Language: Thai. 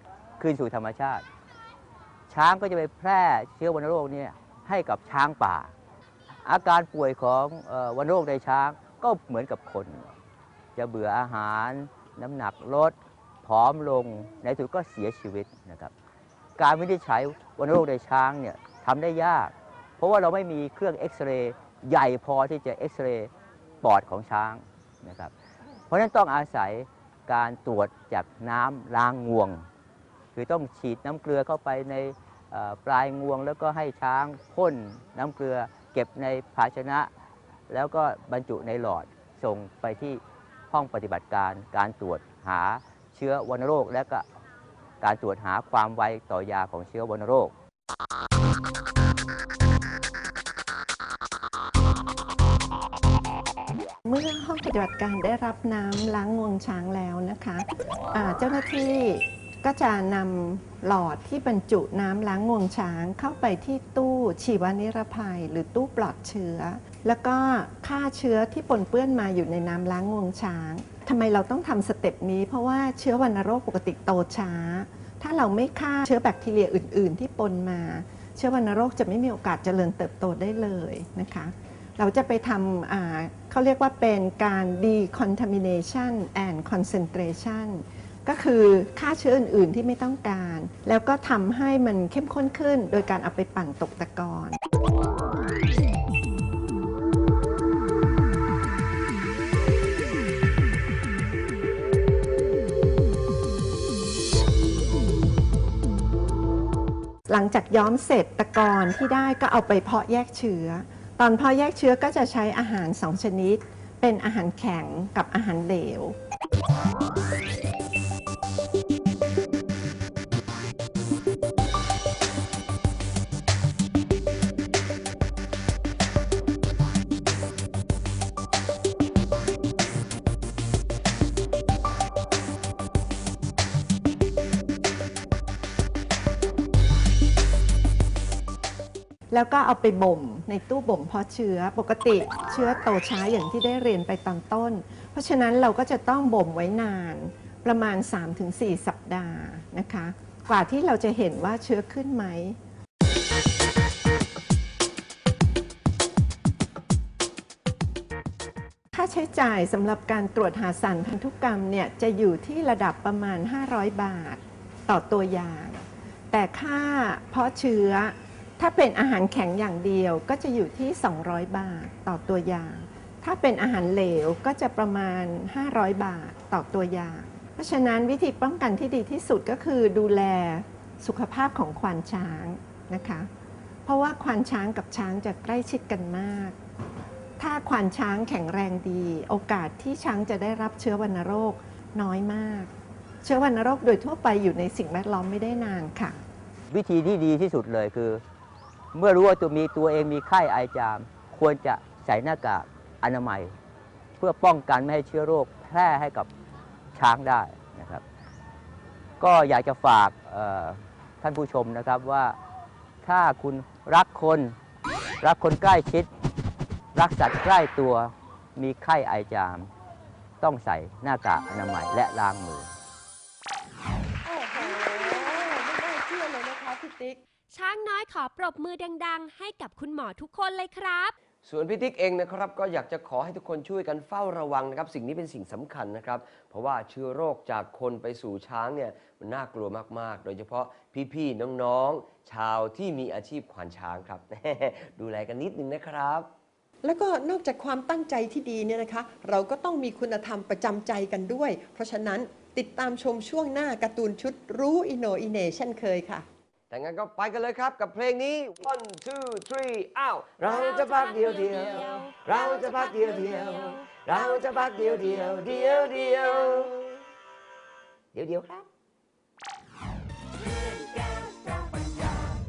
คืนสู่ธรรมชาติ ช้างก็จะไปแพร่เชื้อวัณโรคเนี่ยให้กับช้างป่า อาการป่วยของวัณโรคในช้างก็เหมือนกับคน จะเบื่ออาหาร น้ำหนักลดผอมลงในที่สุดก็เสียชีวิตนะครับ การวินิจฉัยวัณโรคในช้างเนี่ยทำได้ยาก เพราะว่าเราไม่มีเครื่องเอ็กซเรย์ใหญ่พอที่จะเอ็กซเรย์ปอดของช้างนะครับ เพราะฉะนั้นต้องอาศัยการตรวจจากน้ำล้างงวง คือต้องฉีดน้ำเกลือเข้าไปในปลายงวง แล้วก็ให้ช้างพ่นน้ำเกลือเก็บในภาชนะ แล้วก็บรรจุในหลอดส่งไปที่ห้องปฏิบัติการการตรวจหาเชื้อวัณโรคและก็ การตรวจหาความไวต่อยาของเชื้อวัณโรค เมื่อห้องปฏิบัติการได้รับน้ำล้างงวงช้างแล้วนะคะอ่าเจ้าหน้าที่ก็จะนำหลอดที่บรรจุน้ำล้างงวงช้างเข้าไปที่ตู้ชีวนิรภัย หรือตู้ปลอดเชื้อ แล้วก็ฆ่าเชื้อที่ปนเปื้อนมาอยู่ในน้ำล้างงวงช้างทำไมเราต้องทำสเต็ปนี้ เพราะว่าเชื้อวัณโรคปกติโตช้า ถ้าเราไม่ฆ่าเชื้อแบคทีเรียอื่น ๆ ที่ปนมา เชื้อวัณโรคจะไม่มีโอกาสเจริญเติบโตได้เลยนะคะ เราจะไปทำเขาเรียกว่าเป็นการ decontamination and concentration ก็คือฆ่าเชื้ออื่น ๆ ที่ไม่ต้องการ แล้วก็ทำให้มันเข้มข้นขึ้น โดยการเอาไปปั่นตกตะกอน หลังจากย้อมเสร็จตะกอนที่ได้ก็เอาไปเพาะแยกเชื้อ ตอนเพาะแยกเชื้อก็จะใช้อาหารสองชนิด เป็นอาหารแข็งกับอาหารเหลว แล้วก็เอาไปบ่มในตู้บ่มเพาะเชื้อปกติเชื้อโตช้าอย่างที่ได้เรียนไปตอนต้น เพราะฉะนั้นเราก็จะต้องบ่มไว้นานประมาณ 3-4 สัปดาห์นะคะ กว่าที่เราจะเห็นว่าเชื้อขึ้นไหมค่าใช้จ่ายสำหรับการตรวจหาสารพันธุกรรมเนี่ยจะอยู่ที่ระดับประมาณ 500 บาทต่อตัวอย่าง แต่ค่าเพาะเชื้อ ถ้าเป็นอาหารแข็งอย่างเดียวก็จะอยู่ที่ 200 บาทต่อตัวอย่าง ถ้าเป็นอาหารเหลวก็จะประมาณ 500 บาทต่อตัวอย่าง เพราะฉะนั้นวิธีป้องกันที่ดีที่สุดก็คือดูแลสุขภาพของควานช้างนะคะ เพราะว่าควานช้างกับช้างจะใกล้ชิดกันมาก ถ้าควานช้างแข็งแรงดี โอกาสที่ช้างจะได้รับเชื้อวัณโรคน้อยมาก เชื้อวัณโรคโดยทั่วไปอยู่ในสิ่งแวดล้อมไม่ได้นานค่ะ วิธีที่ดีที่สุดเลยคือ เมื่อรู้ว่าตัวมีตัวเองมีไข้ไอจาม ควรจะใส่หน้ากากอนามัย เพื่อป้องกันไม่ให้เชื้อโรคแพร่ให้กับช้างได้นะครับ ก็อยากจะฝากท่านผู้ชมนะครับว่าถ้าคุณรักคน รักคนใกล้ชิด รักสัตว์ใกล้ตัวมีไข้ไอจาม ต้องใส่หน้ากากอนามัยและล้างมือ โอ้โห ไม่น่าเชื่อเลยนะคะพี่ติ๊ก ช้างน้อยขอปรบมือดัง ๆ ให้กับคุณหมอทุกคนเลยครับ ส่วนพี่ติ๊กเองนะครับก็อยากจะขอให้ทุกคนช่วยกันเฝ้าระวังนะครับ สิ่งนี้เป็นสิ่งสำคัญนะครับ เพราะว่าเชื้อโรคจากคนไปสู่ช้างเนี่ยมันน่ากลัวมากๆ โดยเฉพาะพี่ๆน้องๆ ชาวที่มีอาชีพขวานช้างครับ ดูแลกันนิดนึงนะครับ แล้วก็นอกจากความตั้งใจที่ดีเนี่ยนะคะ เราก็ต้องมีคุณธรรมประจำใจกันด้วย เพราะฉะนั้นติดตามชมช่วงหน้าการ์ตูนชุดรู้อินโนอินเนเช่นเคยค่ะ แต่งั้นก็ไปกันเลยครับกับเพลงนี้ one two three อ้าวเราจะพักเดียวเดียว เราจะพักเดียวเดียว เราจะพักเดียวเดียวเดียวเดียวเดียวเดียวครับ